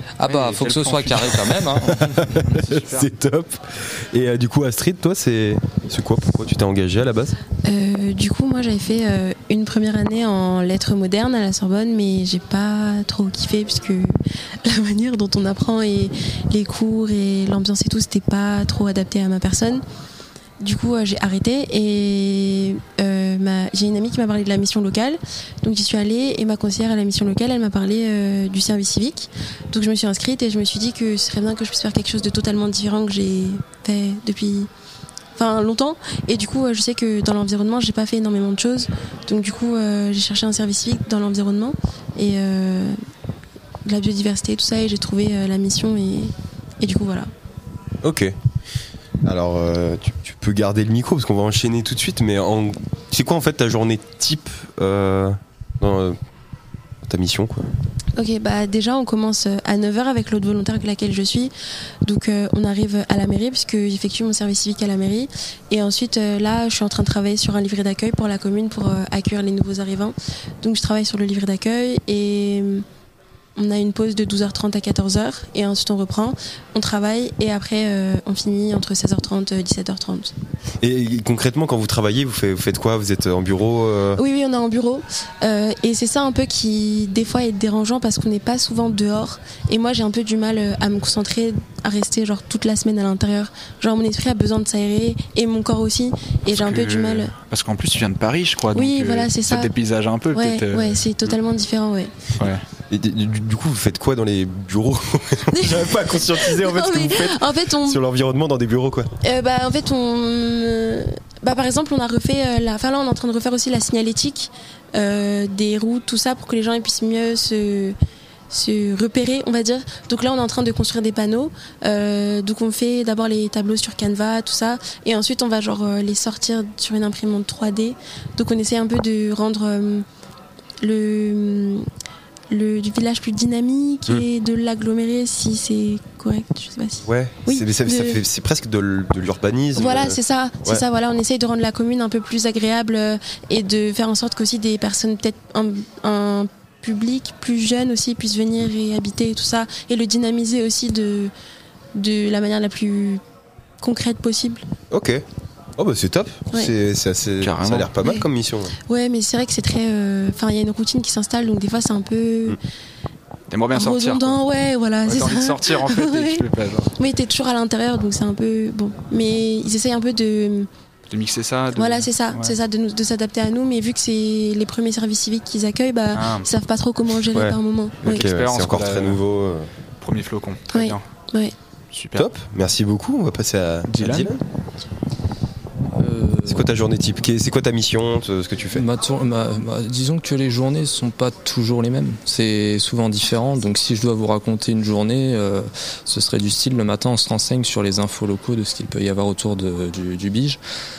Ah bah Ouais, faut que ce soit carré quand même. hein. C'est top. Et euh, du coup, Astrid, toi, c'est c'est quoi? Pourquoi tu t'es engagé à la base? Euh, du coup, moi, j'avais fait euh, une première année en lettres modernes à la Sorbonne, mais j'ai pas trop kiffé puisque la manière dont on apprend et les cours et l'ambiance et tout, c'était pas trop adapté à ma personne. Du coup, euh, j'ai arrêté et euh, j'ai une amie qui m'a parlé de la mission locale. Donc, j'y suis allée et ma conseillère à la mission locale, elle m'a parlé euh, du service civique. Donc, je me suis inscrite et je me suis dit que ce serait bien que je puisse faire quelque chose de totalement différent que j'ai fait depuis enfin longtemps et du coup je sais que dans l'environnement j'ai pas fait énormément de choses donc du coup j'ai cherché un service civique dans l'environnement et de la biodiversité tout ça et j'ai trouvé la mission et, et du coup voilà Ok. Alors, euh, tu, peux garder le micro parce qu'on va enchaîner tout de suite, mais c'est quoi en fait ta journée type euh, dans euh, ta mission quoi? Ok bah déjà on commence à 9h avec l'autre volontaire avec laquelle je suis. Donc on arrive à la mairie puisque j'effectue mon service civique à la mairie. Et ensuite là je suis en train de travailler sur un livret d'accueil pour la commune pour accueillir les nouveaux arrivants. Donc je travaille sur le livret d'accueil et on a une pause de 12h30 à 14h et ensuite on reprend, on travaille et après euh, on finit entre 16h30 et 17h30. et, concrètement, quand vous travaillez, vous faites, vous faites quoi? Vous êtes en bureau euh, Oui, oui, on est en bureau euh, et c'est ça un peu qui des fois est dérangeant parce qu'on n'est pas souvent dehors et moi j'ai un peu du mal euh, à me concentrer, à rester genre toute la semaine à l'intérieur. Genre mon esprit a besoin de s'aérer et mon corps aussi et j'ai un peu du mal. Parce qu'en plus, tu viens de Paris, je crois. Oui, donc, euh, voilà, c'est ça. Ça dépaysage un peu, Ouais, peut-être. euh, ouais, c'est totalement différent, ouais. ouais. et du, du- coup, vous faites quoi dans les bureaux J'arrive pas à conscientiser en fait Non, ce que vous faites En fait, on, sur l'environnement dans des bureaux quoi. Euh, bah, en fait, on. euh, Bah, par exemple, on a refait. euh, la... Enfin, là, on est en train de refaire aussi la signalétique euh, des routes, tout ça, pour que les gens puissent mieux se se repérer, on va dire. Donc là, on est en train de construire des panneaux. Euh, donc on fait d'abord les tableaux sur Canva, tout ça, et ensuite on va genre euh, les sortir sur une imprimante 3D. Donc on essaie un peu de rendre euh, le le du village plus dynamique Mm. et de l'agglomérer si c'est correct. Je sais pas si. Ouais. Oui, c'est, de- presque de, de l'urbanisme. Voilà, euh, c'est ça, c'est ça. Voilà, on essaye de rendre la commune un peu plus agréable euh, et de faire en sorte qu'aussi des personnes, peut-être un, un public plus jeune aussi, puissent venir et habiter et tout ça, et le dynamiser aussi de de la manière la plus concrète possible. Ok. Oh bah c'est top, Ouais. c'est c'est assez- Carrément. ça a l'air pas mal Ouais. comme mission. Ouais, mais c'est vrai que c'est très. euh, Enfin, il y a une routine qui s'installe, donc des fois c'est un peu Mm. T'aimerais bien sortir. quoi. redondant. Ouais, voilà, Ouais, c'est T'as envie de sortir en fait Ouais. tu pas. Mais t'es toujours à l'intérieur, donc c'est un peu bon. Mais ils essayent un peu de. De mixer ça. de- Voilà, c'est ça, Ouais. c'est ça, de, nous- de s'adapter à nous. Mais vu que c'est les premiers services civiques qu'ils accueillent, bah, Ah, ils savent pas trop comment gérer Ouais. par moment. Ok, Ouais. ouais, L'expérience, c'est encore quoi, très nouveau. euh. premier flocon. Très Ouais. bien. Ouais. Super. Top, merci beaucoup. On va passer à à Dylan. C'est quoi ta journée type C'est quoi ta mission Ce que tu fais disons que les journées sont pas toujours les mêmes. C'est souvent différent. Donc si je dois vous raconter une journée, euh, ce serait du style le matin on se renseigne sur les infos locaux de ce qu'il peut y avoir autour du bige.